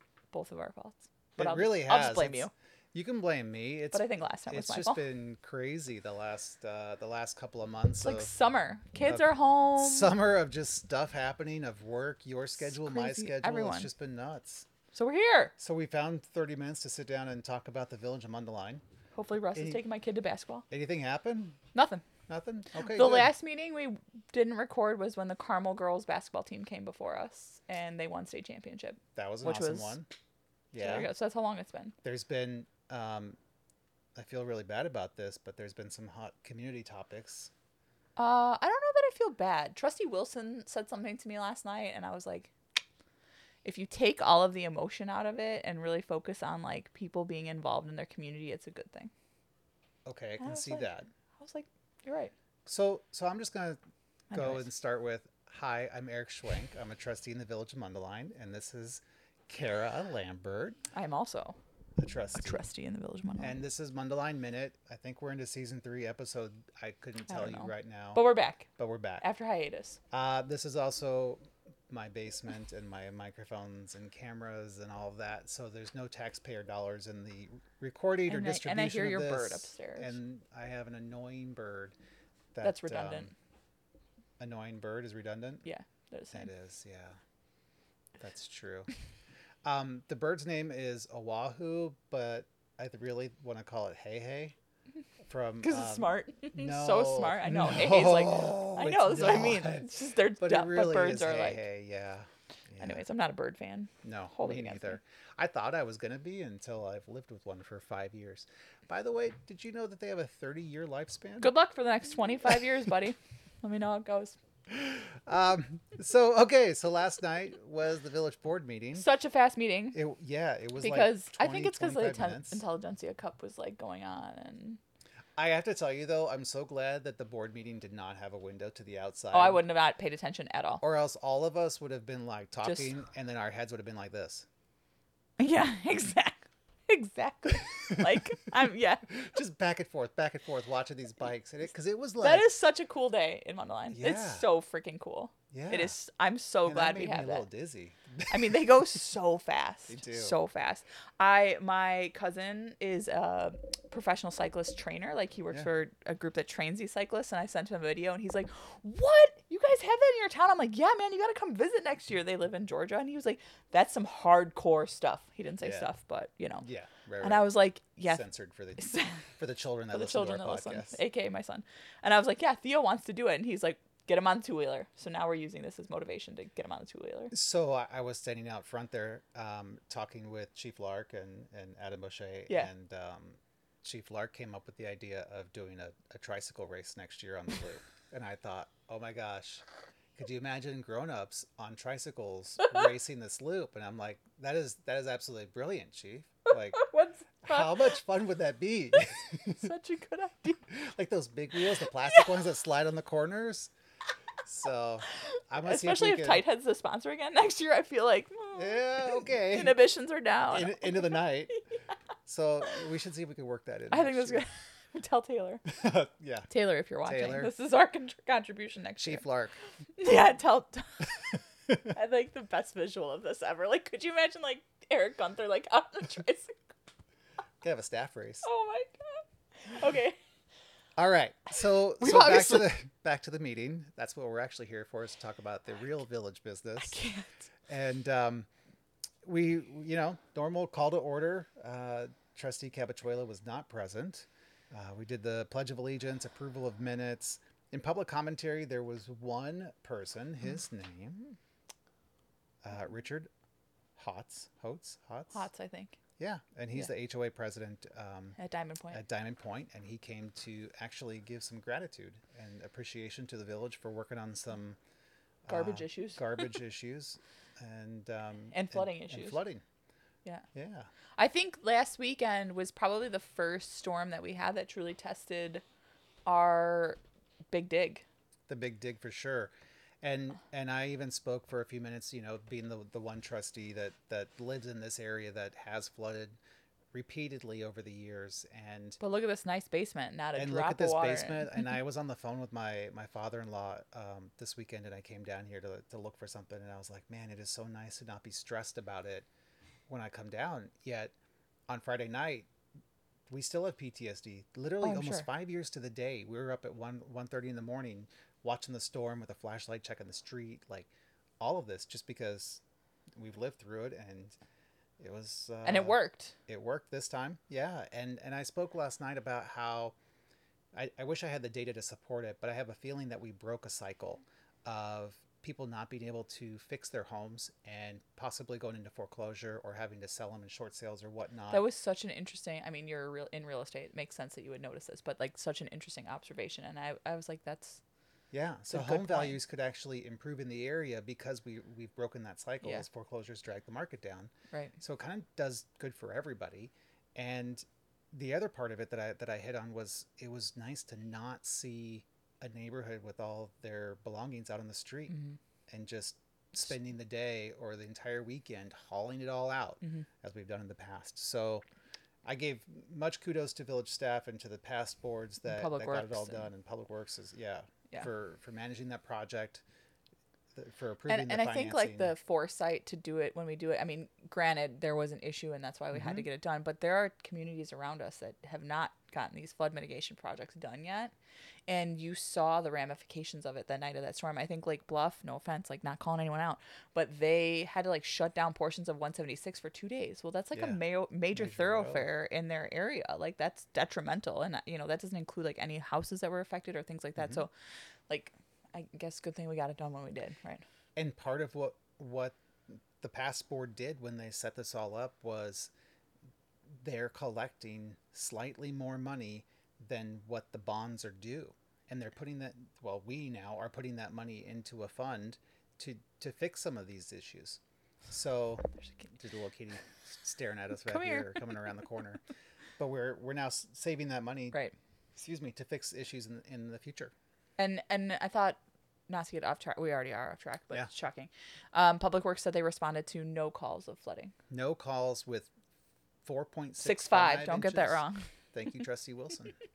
both of our faults. it I'll, really I'll has. just blame It's- you. You can blame me. It's But I think last time was it's my just fault. been crazy the last uh, the last couple of months. It's like of summer. Kids the are home. summer of just stuff happening of work, your schedule, my crazy. schedule. Everyone. It's just been nuts. So we're here. So we found 30 minutes to sit down and talk about the village of Mundelein. Hopefully Russ Any- is taking my kid to basketball. Anything happen? Nothing. Nothing. Okay. the good. last meeting we didn't record was when the Carmel girls basketball team came before us and they won state championship. that was an which awesome was- one. So there Yeah. you go. So that's how long it's been. there's been um i feel really bad about this but there's been some hot community topics Uh, I don't know that I feel bad. Trusty Wilson said something to me last night, and I was like, if you take all of the emotion out of it and really focus on like people being involved in their community, it's a good thing. okay i I can was see like- that I was like, you're right. so so i'm just gonna go Anyways. and start with hi i'm eric schwenk i'm a trustee in the village of mundelein and this is kara lambert I'm also a trustee a trustee in the village of Monroe. and this is mundelein minute i think we're into season three episode i couldn't I tell don't you know. right now But we're back but we're back after hiatus. Uh, this is also my basement and my microphones and cameras and all of that. So there's no taxpayer dollars in the recording or And I- and I distribution. hear of your this. bird upstairs. And I have an annoying bird. That, That's um, redundant. annoying bird is redundant. yeah, they're the same. It is, yeah. That's true. um, the bird's name is Oahu, but I really want to call it Hey Hey. From Because it's um, smart. no, so smart. I know. Hey, Hey's like, no, I know. That's it's what I mean. not. It's just they're But dumb. it really but birds is are hey, like. hey, yeah. yeah. Anyways, I'm not a bird fan. no, hold it me against neither. I thought I was gonna be until I've lived with one for five years. By the way, did you know that they have a thirty-year lifespan? Good luck for the next 25 years, buddy. Let me know how it goes. Um. So okay. So last night was the village board meeting. Such a fast meeting. It, yeah, it was like because I think 20, it's because the 25 Intel- minutes. Intelligentsia Cup was like going on, and I have to tell you though, I'm so glad that the board meeting did not have a window to the outside. oh, I wouldn't have not paid attention at all. Or else all of us would have been like talking, and then our heads would have been like this. yeah, exactly, exactly. like I'm yeah. just back and forth, back and forth, watching these bikes, and it because it was like That is such a cool day in Mundelein. Yeah. It's so freaking cool. yeah, It is. I'm so And glad that we made me have a that. little dizzy. I mean, they go so fast. They do. So fast. I my cousin is a professional cyclist trainer. Like he works Yeah. for a group that trains these cyclists. And I sent him a video, and he's like, "What? You guys have that in your town?" I'm like, "Yeah, man. You got to come visit next year." They live in Georgia, and he was like, "That's some hardcore stuff." He didn't say Yeah. stuff, but you know. Yeah, right, And I was like, "Yeah." censored for the for the children that For the listen children to that our listen, podcast. aka my son. And I was like, "Yeah, Theo wants to do it," and he's like, "Get him on the two wheeler." So now we're using this as motivation to get him on the two wheeler. So I, I was standing out front there, um, talking with Chief Lark and and Adam Boucher, Yeah. and um, Chief Lark came up with the idea of doing a, a tricycle race next year on the loop, and I thought, oh my gosh. Could you imagine grown-ups on tricycles racing this loop? And I'm like, that is that is absolutely brilliant, Chief. Like, What's How much fun would that be? such a good idea? like those big wheels, the plastic ones that slide on the corners. So I'm gonna Especially see if if, we Tight can, Head's the sponsor again next year, I feel like mm, Yeah, okay. inhibitions are down. In- into the night. So we should see if we can work that in. I think that's next good. Tell Taylor. year. good. yeah. Taylor, if you're watching, Taylor. this is our con- contribution next Chief Lark. year. Yeah, tell. I like the best visual of this ever. Like, could you imagine like Eric Gunther like on a tricycle? Could have a staff race. Oh my god. Okay. All right. So, We've so back to obviously- the back to the meeting. That's what we're actually here for is to talk about the real village business. I can't. and um, we, you know, normal call to order. Uh, Trustee Cabachuela was not present. Uh, we did the Pledge of Allegiance, approval of minutes. In public commentary, there was one person. His name, uh, Richard Hotz. Hotz. Hotz. Hots, I think, Yeah, and he's the HOA president um, at Diamond Point. at Diamond Point, and he came to actually give some gratitude and appreciation to the village for working on some Garbage uh, issues. garbage issues, and um, flooding issues. flooding, yeah. yeah, I think last weekend was probably the first storm that we had that truly tested our big dig. the big dig for sure. And and I even spoke for a few minutes, you know, being the the one trustee that that lives in this area that has flooded repeatedly over the years and But look at this nice basement, not a and drop look at this of water. in it. basement and i was on the phone with my my father-in-law um, this weekend and i came down here to, to look for something and i was like man it is so nice to not be stressed about it when i come down yet on friday night we still have ptsd literally Oh, I'm almost sure. five years to the day we were up at 1 1.30 in the morning watching the storm with a flashlight checking the street like all of this just because we've lived through it and it was uh, and it worked. it worked this time yeah and and i spoke last night about how I, I wish i had the data to support it but i have a feeling that we broke a cycle of people not being able to fix their homes and possibly going into foreclosure or having to sell them in short sales or whatnot That was such an interesting. I mean, you're real in real estate. It makes sense that you would notice this, but like such an interesting observation. And I, I was like, that's yeah so a good home point. values could actually improve in the area because we we've broken that cycle Yeah. as foreclosures drag the market down right. so it kind of does good for everybody and the other part of it that i that i hit on was it was nice to not see a neighborhood with all their belongings out on the street Mhm. and just spending the day or the entire weekend hauling it all out Mhm. as we've done in the past so i gave much kudos to village staff and to the past boards that, Public that got it Works all and- done and public works is yeah, Yeah. for for managing that project th- for approving And, the and I think like financing. the foresight to do it when we do it. I mean, granted, there was an issue, and that's why we Mm-hmm. had to get it done. But there are communities around us that have not gotten these flood mitigation projects done yet, and you saw the ramifications of it that night of that storm. I think Lake Bluff, no offense, like not calling anyone out, but they had to like shut down portions of 176 for two days. Well, that's like Yeah. a ma- major Major thoroughfare in their area. Like that's detrimental, and you know that doesn't include like any houses that were affected or things like Mm-hmm. that. So, like. I guess good thing we got it done when we did, right? and part of what what the past board did when they set this all up was they're collecting slightly more money than what the bonds are due and they're putting that well we now are putting that money into a fund to to fix some of these issues so there's a little kitty staring at us right Come here, here. coming around the corner but we're we're now s- saving that money Right. excuse me to fix issues in, in the future And and I thought not to get off track. We already are off track, but Yeah. it's shocking. Um, Public Works said they responded to no calls of flooding. no calls with 4.65 Six five. Don't get that inches. wrong. Thank you, Trustee Wilson.